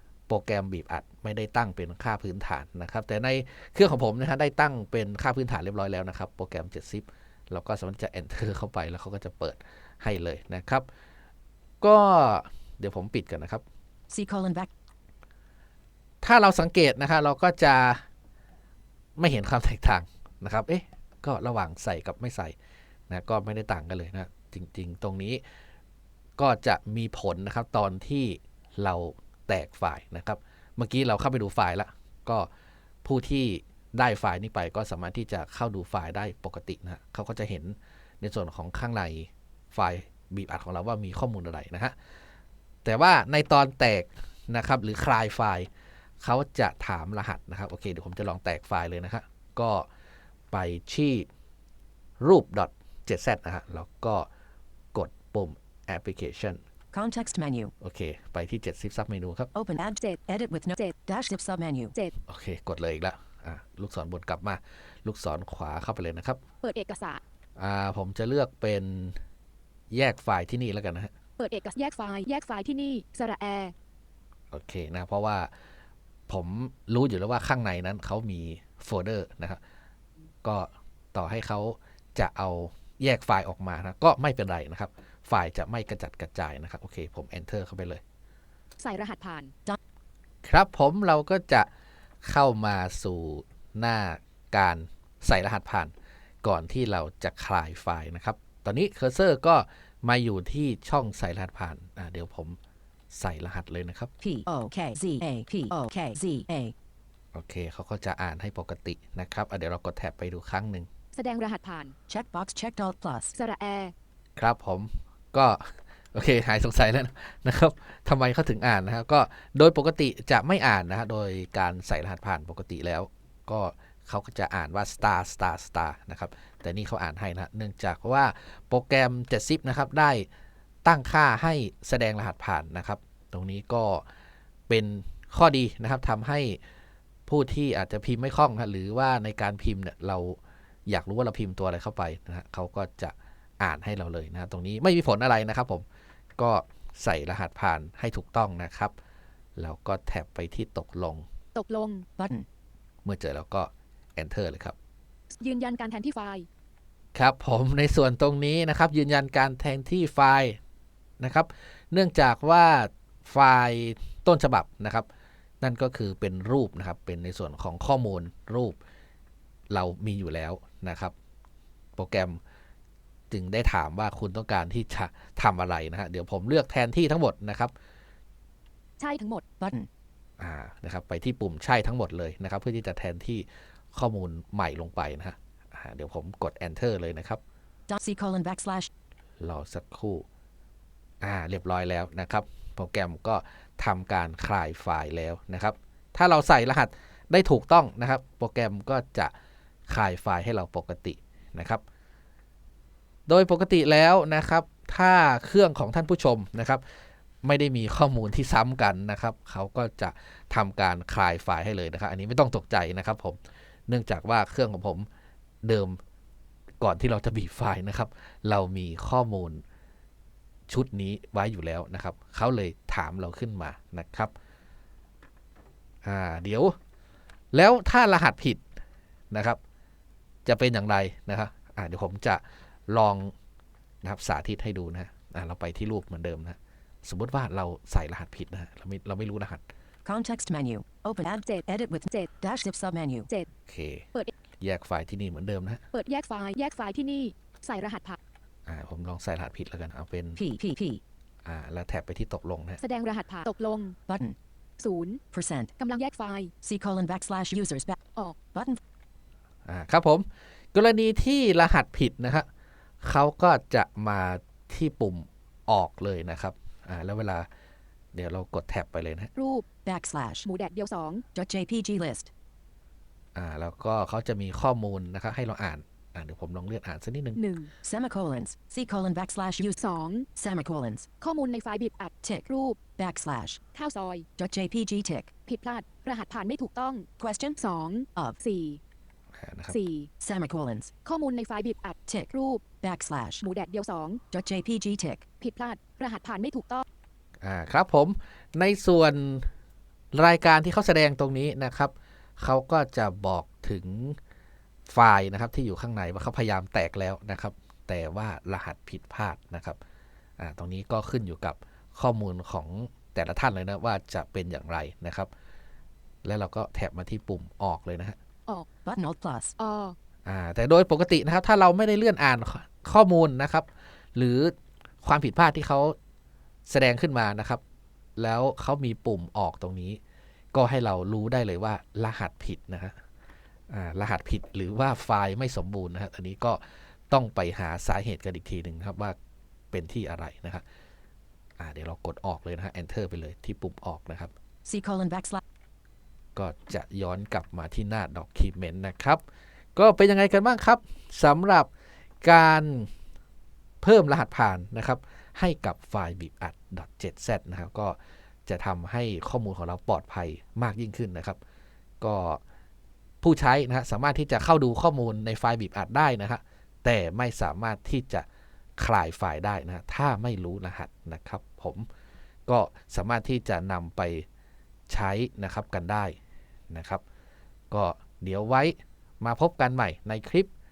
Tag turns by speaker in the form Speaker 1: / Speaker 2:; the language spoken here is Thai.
Speaker 1: โปรแกรมบีบอัดไม่ได้ตั้งเป็นค่าพื้นฐานนะครับ แต่ในเครื่องของผมนะฮะได้ตั้งเป็นค่าพื้นฐานเรียบร้อยแล้วนะครับ โปรแกรม 7zip เราก็สามารถจะ enter เข้าไปแล้วเขาก็จะเปิดให้เลยนะครับ ก็เดี๋ยวผมปิดกันนะครับ
Speaker 2: C colon back.
Speaker 1: ถ้าเราสังเกตนะครับเราก็จะไม่เห็นความแตกต่างนะครับ เอ๊ะ ก็ระหว่างใส่กับไม่ใส่นะก็ไม่ได้ต่างกันเลยนะจริงๆ ตรงนี้ก็จะมีผลนะครับตอนที่เราแตกไฟล์นะครับ เมื่อกี้เราเข้าไปดูไฟล์แล้วก็ผู้ที่ได้ไฟล์นี้ไปก็สามารถที่จะเข้าดูไฟล์ได้ปกตินะฮะเขาก็จะเห็นในส่วนของข้างในไฟล์บีบอัดของเราว่ามีข้อมูลอะไรนะฮะแต่ว่าในตอนแตกนะครับหรือคลายไฟล์เขาจะถามรหัสนะครับโอเคเดี๋ยวผมจะลองแตกไฟล์เลยนะฮะก็ ไปที่รูป .jz นะฮะแล้วก็กดปุ่ม application
Speaker 2: Context menu.
Speaker 1: โอเค ไปที่ 7zip sub menu ครับ
Speaker 2: Open add.
Speaker 3: Jet.
Speaker 2: Edit with no.
Speaker 3: Jet.
Speaker 2: Dash zip submenu.
Speaker 1: โอเค กดเลยอีกแล้วอะลูกศรบนกลับมา ลูกศรขวาเข้าไปเลยนะครับ
Speaker 3: เปิดเอกสาร
Speaker 1: อ่า ผมจะเลือกเป็นแยกไฟล์ที่นี่แล้วกันนะฮะ
Speaker 3: เปิดเอกสารแยกไฟล์ แยกไฟล์ที่นี่ สระแอ
Speaker 1: โอเคนะ เพราะว่าผมรู้อยู่แล้วว่าข้างในนั้นเขามีโฟลเดอร์นะครับ ก็ต่อให้เขาจะเอาแยกไฟล์ออกมานะก็ไม่เป็นไรนะครับ ไฟล์จะไม่กระจัดกระจายนะครับ โอเค ผม enter เข้าไปเลย
Speaker 3: ใส่รหัสผ่าน
Speaker 1: ครับผมเราก็จะเข้ามาสู่หน้าการใส่รหัสผ่าน ก่อนที่เราจะคลายไฟล์นะครับ ตอนนี้เคอร์เซอร์ก็มาอยู่ที่ช่องใส่รหัสผ่านอ่าเดี๋ยวผมใส่รหัสเลยนะครับ
Speaker 2: P O K Z A P O K Z A.
Speaker 1: โอเคเขาก็จะอ่านให้ปกตินะครับอะเดี๋ยวเรากดแท็บไปดูครั้งหนึ่ง
Speaker 3: แสดงรหัสผ่าน
Speaker 2: Checkbox checked. Alt plus.
Speaker 3: สระแอ
Speaker 1: ครับผมก็โอเคหายสงสัยแล้วนะครับทำไมเขาถึงอ่านนะครับก็โดยปกติจะไม่อ่านนะฮะโดยการใส่รหัสผ่านปกติแล้ว ก็เขาก็จะอ่านว่า star star star นะครับแต่นี่เขาอ่านให้นะเนื่องจากว่าโปรแกรม 7zip นะครับ ได้ตั้งค่าให้แสดงรหัสผ่านนะครับ ตรงนี้ก็เป็นข้อดีนะครับทำให้ ผู้ที่อาจจะพิมพ์ไม่คล่องนะหรือว่าในการพิมพ์เนี่ยเราอยากรู้ว่าเราพิมพ์ตัวอะไรเข้าไปนะฮะเขาก็จะอ่านให้เราเลยนะตรงนี้ไม่มีผลอะไรนะครับผมก็ใส่รหัสผ่านให้ถูกต้องนะครับ แล้วก็แท็บไปที่ตกลง
Speaker 3: ตกลง
Speaker 2: Button.
Speaker 1: เมื่อเจอแล้วก็ enter เลยครับ
Speaker 3: ยืนยันการแทนที่ไฟล์
Speaker 1: ครับผมในส่วนตรงนี้นะครับ ยืนยันการแทนที่ไฟล์นะครับ เนื่องจากว่าไฟล์ต้นฉบับนะครับ นั่นก็คือเป็นรูปนะครับ เป็นในส่วนของข้อมูลรูปเรามีอยู่แล้วนะครับ โปรแกรมจึงได้ถามว่าคุณต้องการที่จะทำอะไรนะฮะ เดี๋ยวผมเลือกแทนที่ทั้งหมดนะครับ
Speaker 3: ใช่ทั้งหมด
Speaker 2: Button.
Speaker 1: อ่านะครับ ไปที่ปุ่มใช่ทั้งหมดเลยนะครับ เพื่อที่จะแทนที่ข้อมูลใหม่ลงไปนะฮะอ่าเดี๋ยวผมกด enter เลยนะครับ
Speaker 2: Dot C colon backslash.
Speaker 1: รอสักครู่ อ่า เรียบร้อยแล้วนะครับ โปรแกรมก็ ทำการคลายไฟล์แล้วนะครับ ถ้าเราใส่รหัสได้ถูกต้องนะครับ โปรแกรมก็จะคลายไฟล์ให้เราปกตินะครับ โดยปกติแล้วนะครับ ถ้าเครื่องของท่านผู้ชมนะครับ ไม่ได้มีข้อมูลที่ซ้ำกันนะครับ เขาก็จะทำการคลายไฟล์ให้เลยนะครับ อันนี้ไม่ต้องตกใจนะครับผม เนื่องจากว่าเครื่องของผมเดิมก่อนที่เราจะบีบไฟล์นะครับ เรามีข้อมูล ชุดนี้ไว้อยู่แล้วนะครับ เขาเลยถามเราขึ้นมานะครับอ่าเดี๋ยว แล้วถ้ารหัสผิดนะครับ จะเป็นอย่างไรนะครับอ่าเดี๋ยวผมจะลองนะครับสาธิตให้ดูนะฮะอ่าเราไปที่รูปเหมือนเดิมนะ สมมติว่าเราใส่รหัสผิดนะฮะเราไม่เราไม่รู้รหัส
Speaker 2: Context menu. Open add.
Speaker 3: Tab.
Speaker 2: Edit with
Speaker 3: 7
Speaker 2: dash zip submenu.
Speaker 1: โอเค
Speaker 3: เปิด
Speaker 1: แยกไฟล์ที่นี่เหมือนเดิมนะฮะ
Speaker 3: เปิดแยกไฟล์ แยกไฟล์ที่นี่ ใส่รหัสผ่าน
Speaker 1: อ่าผมลองใส่รหัสผิดแล้วกันเอาเป็น
Speaker 2: P P P.
Speaker 1: อ่าแล้วแท็บไปที่ตกลงนะฮะ
Speaker 3: แสดงรหัสผ่านตกลง
Speaker 2: Button.
Speaker 3: 0
Speaker 2: Percent.
Speaker 3: กำลังแยกไฟล์
Speaker 2: C colon backslash users back.
Speaker 3: ออก
Speaker 2: Button.
Speaker 1: อ่าครับผม กรณีที่รหัสผิดนะครับเขาก็จะมาที่ปุ่มออกเลยนะครับอ่าแล้วเวลาเดี๋ยวเรากดแท็บไปเลยนะฮะ
Speaker 3: รูป
Speaker 2: Backslash.
Speaker 3: หมูแดดเดียว
Speaker 2: Dot JPG list.
Speaker 1: อ่าแล้วก็เขาจะมีข้อมูลนะครับให้เราอ่าน อ่าเดี๋ยวผมลองเลื่อนอ่านสักนิดนึง
Speaker 3: 2 1
Speaker 2: Semicolons. C colon backslash use.
Speaker 3: 2
Speaker 2: Semicolons.
Speaker 3: ข้อมูลในไฟล์บีบอัด
Speaker 2: Tick.
Speaker 3: รูป
Speaker 2: Backslash.
Speaker 3: ข้าวซอย
Speaker 2: Dot JPG tick.
Speaker 3: ผิดพลาด รหัสผ่านไม่ถูกต้อง
Speaker 2: Question.
Speaker 3: 2
Speaker 2: Of.
Speaker 3: 4
Speaker 1: อ่านะครับ
Speaker 3: 4
Speaker 2: Semicolons.
Speaker 3: ข้อมูลในไฟล์บีบอัด
Speaker 2: Tick.
Speaker 3: รูป
Speaker 2: Backslash.
Speaker 3: หมูแดดเดียว
Speaker 2: Dot JPG tick.
Speaker 3: 2ผิดพลาด รหัสผ่านไม่ถูกต้อง
Speaker 1: อ่าครับผมในส่วนรายการที่เขาแสดงตรงนี้นะครับ เขาก็จะบอกถึง ไฟล์นะครับที่อยู่ข้างในว่าเขาพยายามแตกแล้วนะครับ แต่ว่ารหัสผิดพลาดนะครับอ่าตรงนี้ก็ขึ้นอยู่กับข้อมูลของแต่ละท่านเลยนะว่าจะเป็นอย่างไรนะครับ แล้วเราก็แท็บมาที่ปุ่มออกเลยนะฮะ
Speaker 2: Button alt plus.
Speaker 3: อ
Speaker 1: อ่าแต่โดยปกตินะครับ ถ้าเราไม่ได้เลื่อนอ่านข้อข้อมูลนะครับ หรือความผิดพลาดที่เขาแสดงขึ้นมานะครับ แล้วเขามีปุ่มออกตรงนี้ ก็ให้เรารู้ได้เลยว่ารหัสผิดนะฮะอ่า รหัสผิดหรือว่าไฟล์ไม่สมบูรณ์นะฮะอันนี้ก็ต้องไปหาสาเหตุกันอีกทีหนึ่งครับว่าเป็นที่อะไรนะครับเดี๋ยวเรากดออกเลยนะฮะ enter ไปเลยที่ปุ่มออกนะครับ
Speaker 2: C colon backslash.
Speaker 1: ก็จะย้อนกลับมาที่หน้า Document นะครับ ก็เป็นยังไงกันบ้างครับสำหรับการเพิ่มรหัสผ่านนะครับ ให้กับไฟล์บีบอัด .7z นะครับ ก็จะทำให้ข้อมูลของเราปลอดภัยมากยิ่งขึ้นนะครับ ก็ ผู้ใช้นะฮะสามารถที่จะเข้าดูข้อมูลในไฟล์บีบอัดได้นะฮะแต่ไม่สามารถที่จะคลายไฟล์ได้นะฮะถ้าไม่รู้รหัสนะครับ ผมก็สามารถที่จะนำไปใช้นะครับกันได้นะครับ ก็เดี๋ยวไว้มาพบกันใหม่ในคลิป